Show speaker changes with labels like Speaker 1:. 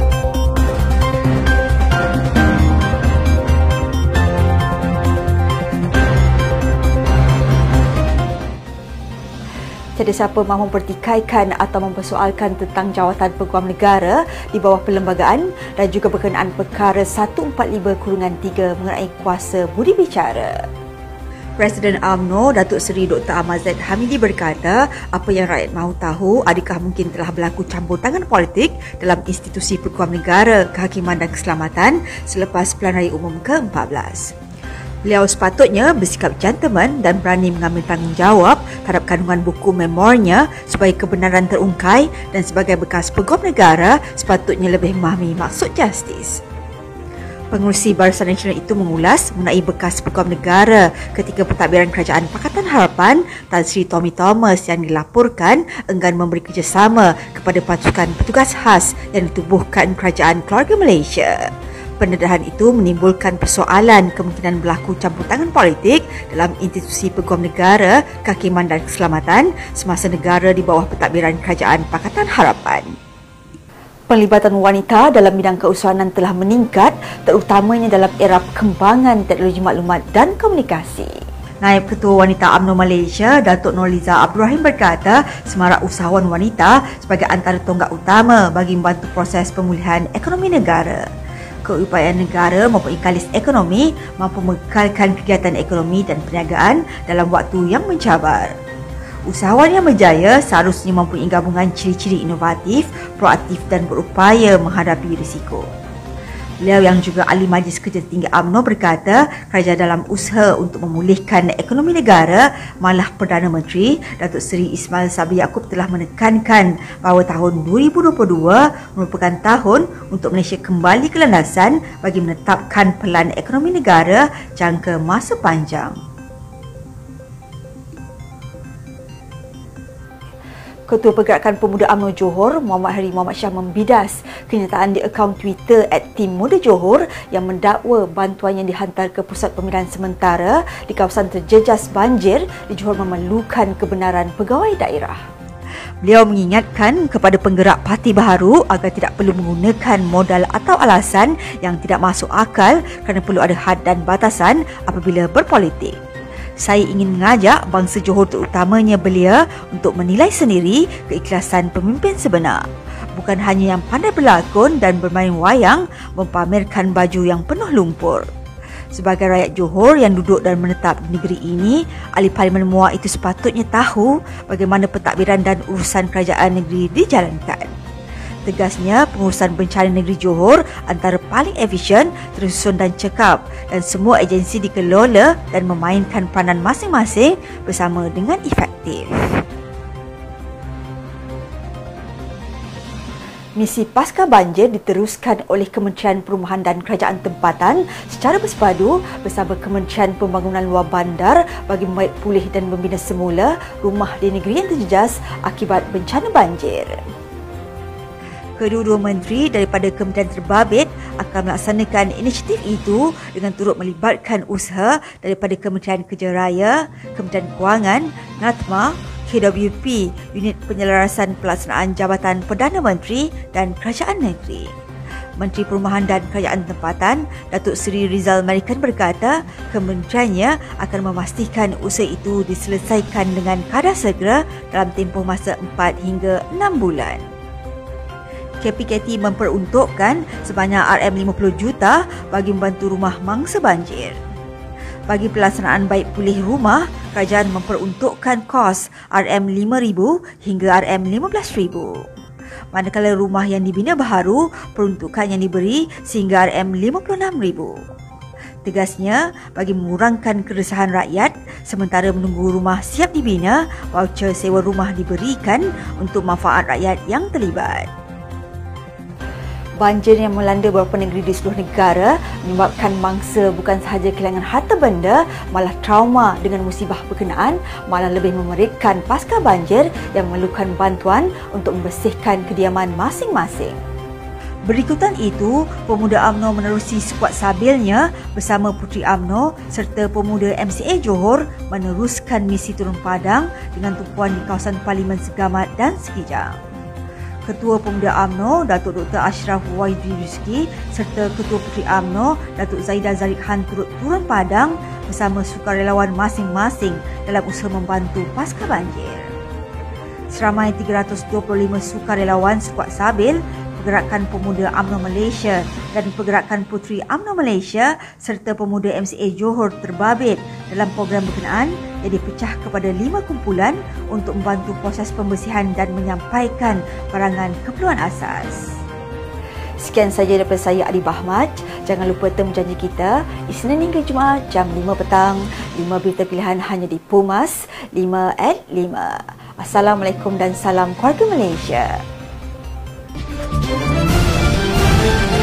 Speaker 1: Tiada siapa mahu mempertikaikan atau mempersoalkan tentang jawatan peguam negara di bawah perlembagaan dan juga berkenaan perkara 145 kurungan 3 mengenai kuasa budi bicara. Presiden AMNO Datuk Seri Dr. Ahmad Zaid Hamidi berkata, apa yang rakyat mahu tahu adakah mungkin telah berlaku campur tangan politik dalam institusi peguam negara, kehakiman dan keselamatan selepas Pilihan Raya Umum ke-14. Beliau sepatutnya bersikap gentleman dan berani mengambil tanggungjawab terhadap kandungan buku memornya supaya kebenaran terungkai dan sebagai bekas peguam negara sepatutnya lebih memahami maksud justice. Pengurusi Barisan Nasional itu mengulas mengenai bekas peguam negara ketika pentadbiran Kerajaan Pakatan Harapan Tan Sri Tommy Thomas yang dilaporkan enggan memberi kerjasama kepada pasukan petugas khas yang ditubuhkan Kerajaan Keluarga Malaysia. Pendedahan itu menimbulkan persoalan kemungkinan berlaku campur tangan politik dalam institusi peguam negara, kehakiman dan keselamatan semasa negara di bawah pentadbiran Kerajaan Pakatan Harapan. Pelibatan wanita dalam bidang keusahanan telah meningkat terutamanya dalam era perkembangan teknologi maklumat dan komunikasi. Naib Ketua Wanita UMNO Malaysia, Datuk Nurliza Abdul Rahim berkata, semarak usahawan wanita sebagai antara tonggak utama bagi membantu proses pemulihan ekonomi negara keupayaan negara maupun ikalis ekonomi mampu mengekalkan kegiatan ekonomi dan perniagaan dalam waktu yang mencabar. Usahawan yang berjaya seharusnya mempunyai gabungan ciri-ciri inovatif, proaktif dan berupaya menghadapi risiko. Beliau yang juga ahli Majlis Kerja Tinggi AMNO berkata kerajaan dalam usaha untuk memulihkan ekonomi negara malah Perdana Menteri Datuk Seri Ismail Sabri Yaakob telah menekankan bahawa tahun 2022 merupakan tahun untuk Malaysia kembali ke landasan bagi menetapkan pelan ekonomi negara jangka masa panjang. Ketua Pergerakan Pemuda UMNO Johor, Muhammad Hari Muhammad Shah membidas kenyataan di akaun Twitter at Tim Muda Johor yang mendakwa bantuan yang dihantar ke Pusat Pemilihan Sementara di kawasan terjejas banjir di Johor memerlukan kebenaran pegawai daerah. Beliau mengingatkan kepada penggerak parti baharu agar tidak perlu menggunakan modal atau alasan yang tidak masuk akal kerana perlu ada had dan batasan apabila berpolitik saya ingin mengajak bangsa Johor terutamanya belia untuk menilai sendiri keikhlasan pemimpin sebenar. Bukan hanya yang pandai berlakon dan bermain wayang mempamerkan baju yang penuh lumpur. Sebagai rakyat Johor yang duduk dan menetap di negeri ini, ahli parlimen Muar itu sepatutnya tahu bagaimana pentadbiran dan urusan kerajaan negeri dijalankan. Tegasnya, pengurusan bencana negeri Johor antara paling efisien, tersusun dan cekap dan semua agensi dikelola dan memainkan peranan masing-masing bersama dengan efektif. Misi Pasca Banjir diteruskan oleh Kementerian Perumahan dan Kerajaan Tempatan secara bersepadu bersama Kementerian Pembangunan Luar Bandar bagi membaik pulih dan membina semula rumah di negeri yang terjejas akibat bencana banjir. Kedua-dua menteri daripada Kementerian Terbabit akan melaksanakan inisiatif itu dengan turut melibatkan usaha daripada Kementerian Kerja Raya, Kementerian Kewangan, NATMA, KWP, Unit Penyelarasan Pelaksanaan Jabatan Perdana Menteri dan Kerajaan Negeri. Menteri Perumahan dan Kerajaan Tempatan, Datuk Seri Rizal Marikan berkata, kementeriannya akan memastikan usaha itu diselesaikan dengan kadar segera dalam tempoh masa 4 hingga 6 bulan. KPKT memperuntukkan sebanyak RM50 juta bagi membantu rumah mangsa banjir. Bagi pelaksanaan baik pulih rumah, kerajaan memperuntukkan kos RM5,000 hingga RM15,000. Manakala rumah yang dibina baharu, peruntukan yang diberi sehingga RM56,000. Tegasnya, bagi mengurangkan keresahan rakyat, sementara menunggu rumah siap dibina, voucher sewa rumah diberikan untuk manfaat rakyat yang terlibat. Banjir yang melanda beberapa negeri di seluruh negara menyebabkan mangsa bukan sahaja kehilangan harta benda, malah trauma dengan musibah berkenaan, malah lebih memeritkan pasca banjir yang memerlukan bantuan untuk membersihkan kediaman masing-masing. Berikutan itu, pemuda AMNO menerusi skuad sabilnya bersama Puteri AMNO serta pemuda MCA Johor meneruskan misi turun padang dengan tumpuan di kawasan Parlimen Segamat dan Sekijang. Ketua Pemuda AMNO, Datuk Dr. Ashraf Waidri Rizki serta Ketua Puteri AMNO, Datuk Zaidah Zarik Han turut turun padang bersama sukarelawan masing-masing dalam usaha membantu pasca banjir. Seramai 325 sukarelawan skuad Sabil Pergerakan Pemuda UMNO Malaysia dan Pergerakan Puteri UMNO Malaysia serta Pemuda MCA Johor terbabit dalam program berkenaan ia dipecah kepada lima kumpulan untuk membantu proses pembersihan dan menyampaikan barangan keperluan asas. Sekian saja daripada saya Adi Bahmat. Jangan lupa temu janji kita Isnin hingga Jumaat jam 5 petang. 5 berita pilihan hanya di Pumas 5 at 5. Assalamualaikum dan salam keluarga Malaysia.